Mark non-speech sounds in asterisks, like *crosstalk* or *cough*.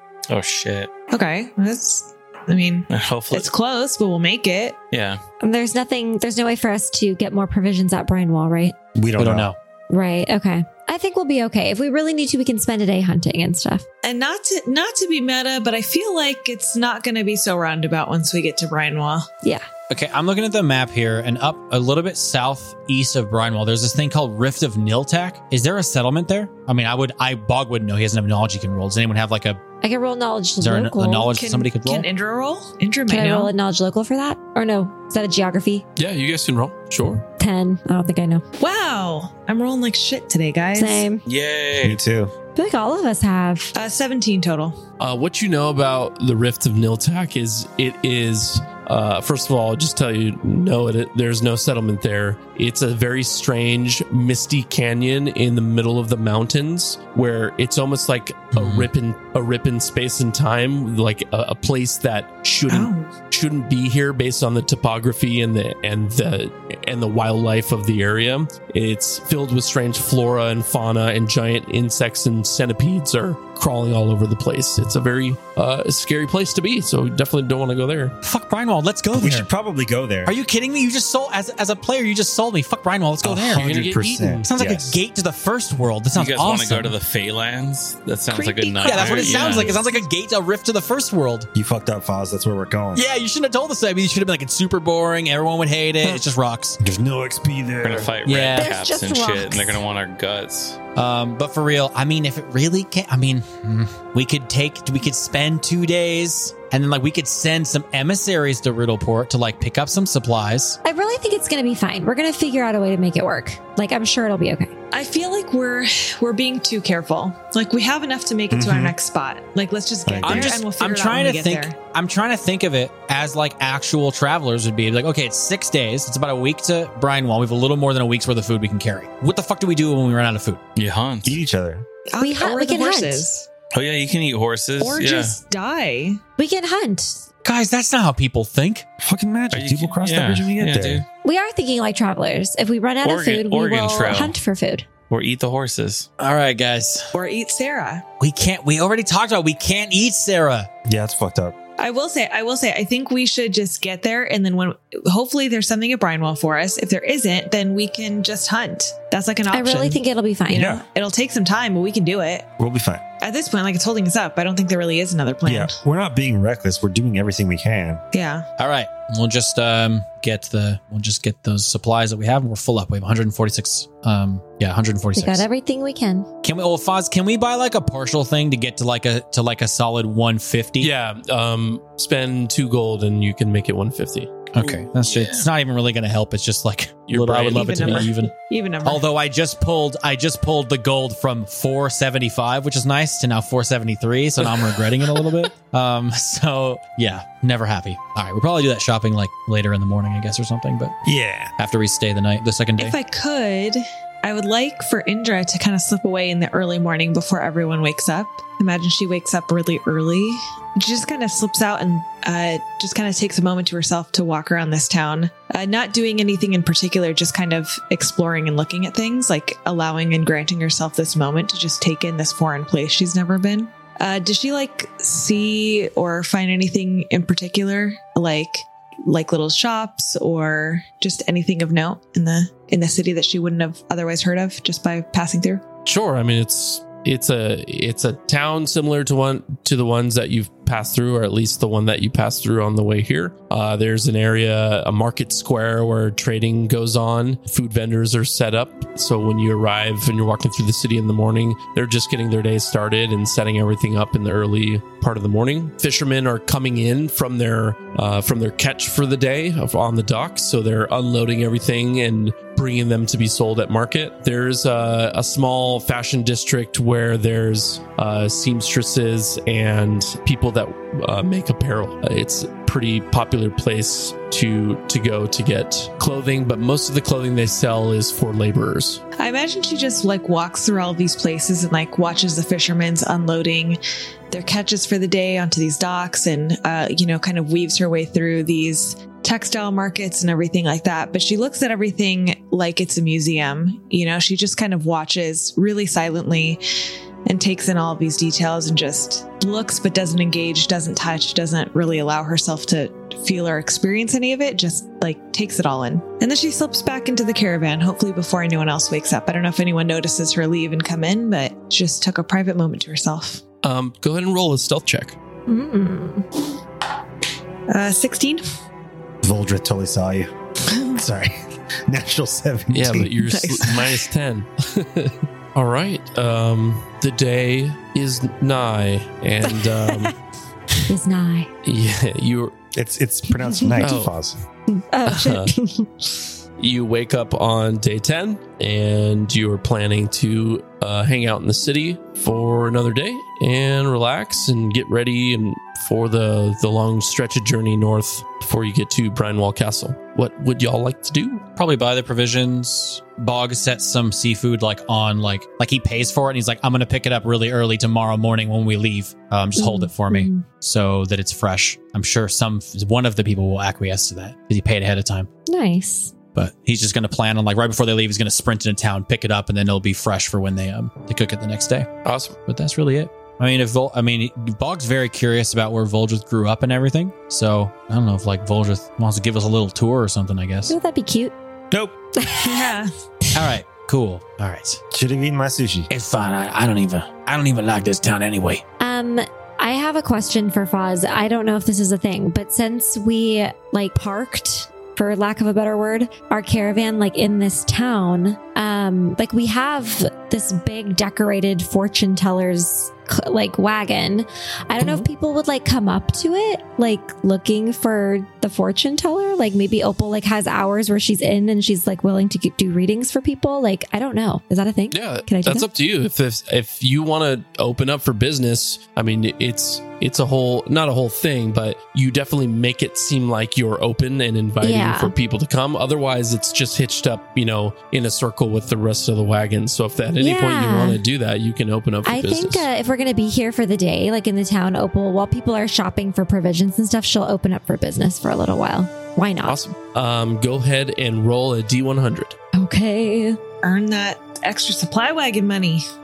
Oh shit. *laughs* but- Okay, that's. I mean, Hopefully it's close, but we'll make it. Yeah. And Um, there's nothing there's no way for us to get more provisions at Brian Wall, right? We don't, we don't know. know. Right. Okay. I think we'll be okay. If we really need to, we can spend a day hunting and stuff. And not to not to be meta, but I feel like it's not going to be so roundabout once we get to Brianwall. Oh, Okay, I'm looking at the map here, and up a little bit southeast of Brinewell, there's this thing called Rift of Niltak. Is there a settlement there? I mean, I would, I Bog wouldn't know. He doesn't have a knowledge he can roll. Does anyone have like a, I can roll knowledge is there a, local. a knowledge Can, that somebody could roll? can Indra roll? Indra Can might I roll know. a knowledge local for that? Or no? Is that a geography? Yeah, you guys can roll. Sure. Ten. I don't think I know. Wow, I'm rolling like shit today, guys. Same. Me Yay. too. I feel like all of us have. Uh, 17 total. Uh, what you know about the Rift of Niltak is it is, uh, first of all, I'll just tell you, no, it, there's no settlement there. It's a very strange, misty canyon in the middle of the mountains where it's almost like a Mhm. rip in a rip in space and time, like a, a place that shouldn't Oh, shouldn't be here based on the topography and the and the and the wildlife of the area. It's filled with strange flora and fauna and giant insects and centipedes are crawling all over the place. It's a very uh, scary place to be, so definitely don't want to go there. Fuck Brinewell, let's go We there. should probably go there. Are you kidding me? You just sold as as a player. You just sold me. Fuck Brinewell, let's go there. gonna get eaten. Sounds like Oh, yes. a gate to the first world. That sounds you guys want awesome. to go to the Feylands? That sounds like a Creepy. nightmare. yeah, that's what it Yeah. sounds like. It sounds like a gate, a rift to the first world. You fucked up, Foz. That's where we're going. Yeah, you shouldn't have told us that. I mean, you should have been like, it's super boring. Everyone would hate it. It just rocks. There's no XP We're gonna there. fight Yeah. red There's caps just and shit, and rocks. they're gonna want our guts. Um, but for real, I mean, if it really can, I mean, hmm, we could take, we could spend two days, and then like we could send some emissaries to Riddleport to like pick up some supplies. I really think it's going to be fine. We're going to figure out a way to make it work. Like, I'm sure it'll be okay. I feel like we're we're being too careful. Like we have enough to make it to our Mhm. next spot. Like let's just get I'm there Mm-hmm. I'm just, and we'll figure I'm it out trying when to we think, get there. I'm trying to think of it as like actual travelers would be like, okay, it's six days, it's about a week to Bryanwall. We have a little more than a week's worth of food we can carry. What the fuck do we do when we run out of food? You hunt. Eat each other. We Or hunt- we the can hunt. horses. Oh yeah, you can eat horses. or yeah. just die. We can hunt. Guys, that's not how people think. Fucking Are magic. you Dude, we'll ki- cross yeah, that bridge when we get yeah, there. dude. We are thinking like travelers. If we run out Oregon- of food, we Oregon will Trail. hunt for food. Or eat the horses. All right, guys, Or eat Sarah. we can't. We already talked about we can't eat Sarah. Yeah, that's fucked up. I will say, I will say, I think we should just get there and then when hopefully there's something at Brinewell for us. If there isn't, then we can just hunt. That's like an I option. really think it'll be fine. you know Yeah. it'll take some time, but we can do it. We'll be fine. I at this point, like it's holding us up. I don't think there really is another plan. Yeah, we're not being reckless. We're doing everything we can. Yeah. All right, we'll just um, get the we'll just get those supplies that we have. We're full up. We have 146. Um, yeah, We 146. got everything we can. Can we? Well, Foz, can we buy like a partial thing to get to like a to like a solid 150? Yeah, um, spend two gold and you can make it 150. Okay. That's Yeah. it's not even really going to help. It's just like Your little- I would brain. love it to Even be number. even. Even number. Although I just pulled I just pulled the gold from 475, which is nice, to now 473, so now I'm regretting it a little bit. Um so yeah, never happy. All right, we'll probably do that shopping like later in the morning, I guess or something, but Yeah. after we stay the night, the second day. If I could, I would like for Indra to kind of slip away in the early morning before everyone wakes up. Imagine she wakes up really early. She just kind of slips out and uh, just kind of takes a moment to herself to walk around this town, uh, not doing anything in particular, just kind of exploring and looking at things, like allowing and granting herself this moment to just take in this foreign place she's never been. Uh, does she like see or find anything in particular, like like little shops or just anything of note in the in the city that she wouldn't have otherwise heard of just by passing through. Sure. I mean, it's it's a it's a town similar to one to the ones that you've passed through, or at least the one that you passed through on the way here. Uh, there's an area, a market square where trading goes on. Food vendors are set up, so when you arrive and you're walking through the city in the morning, they're just getting their day started and setting everything up in the early part of the morning. Fishermen are coming in from their uh, from their catch for the day of, on the docks, so they're unloading everything and bringing them to be sold at market. There's a, a small fashion district where there's uh, seamstresses and people that uh, make apparel. It's a pretty popular place to to go to get clothing, but most of the clothing they sell is for laborers. I imagine she just like walks through all these places and like watches the fishermen's unloading their catches for the day onto these docks and uh, you know kind of weaves her way through these textile markets and everything like that but she looks at everything like it's a museum you know she just kind of watches really silently and takes in all of these details and just looks but doesn't engage doesn't touch doesn't really allow herself to feel or experience any of it just like takes it all in and then she slips back into the caravan hopefully before anyone else wakes up i don't know if anyone notices her leave and come in but she just took a private moment to herself Um, go ahead and roll a stealth check. Mm. uh 16 Voldra totally saw you. Sorry. Natural 17. Yeah, but you're Nice. sl- minus 10. *laughs* All right. Um, the day is nigh, and um, *laughs* Is nigh. yeah, you're it's it's *laughs* pronounced night, Oh. Foz. Oh *laughs* shit. You wake up on day 10 and you are planning to uh, hang out in the city for another day and relax and get ready and for the, the long stretch of journey north before you get to Brinewall Castle. What would y'all like to do? Probably buy the provisions. Bog sets some seafood like on like like he pays for it and he's like I'm going to pick it up really early tomorrow morning when we leave. Um just hold it for me Mm. so that it's fresh. I'm sure some one of the people will acquiesce to that cuz he paid ahead of time. Nice. But he's just going to plan on like right before they leave he's going to sprint into town, pick it up and then it'll be fresh for when they um they cook it the next day. Awesome. But that's really it. I mean, if Vol- I mean Bog's very curious about where Voldrith grew up and everything. So, I don't know if like Voldrith wants to give us a little tour or something, I *laughs* guess. Wouldn't that be cute? *laughs* Nope. yeah All right, cool. All right. Should have eaten my sushi. It's fine. I, I don't even. I don't even like this town anyway. Um, I have a question for Foz. I don't know if this is a thing, but since we like parked, for lack of a better word, our caravan like in this town, um, like we have this big decorated fortune teller's c- like wagon. I don't know if Mm-hmm. people would like come up to it, like looking for the fortune teller. Like maybe Opal like has hours where she's in and she's like willing to get, do readings for people. Like I don't know. Is that a thing? Yeah, Can I do that's that? up to you. If, if if you want to open up for business, I mean, it's it's a whole not a whole thing, but you definitely make it seem like you're open and inviting Yeah. for people to come. Otherwise, it's just hitched up, you know, in a circle with the rest of the wagon. So if at any point you Yeah. want to do that, you can open up for I business. think uh, if we're going to be here for the day, like in the town, Opal, while people are shopping for provisions and stuff, she'll open up for business for a little while. Why not? awesome. Um, go ahead and roll a d100. Okay. earn that extra supply wagon money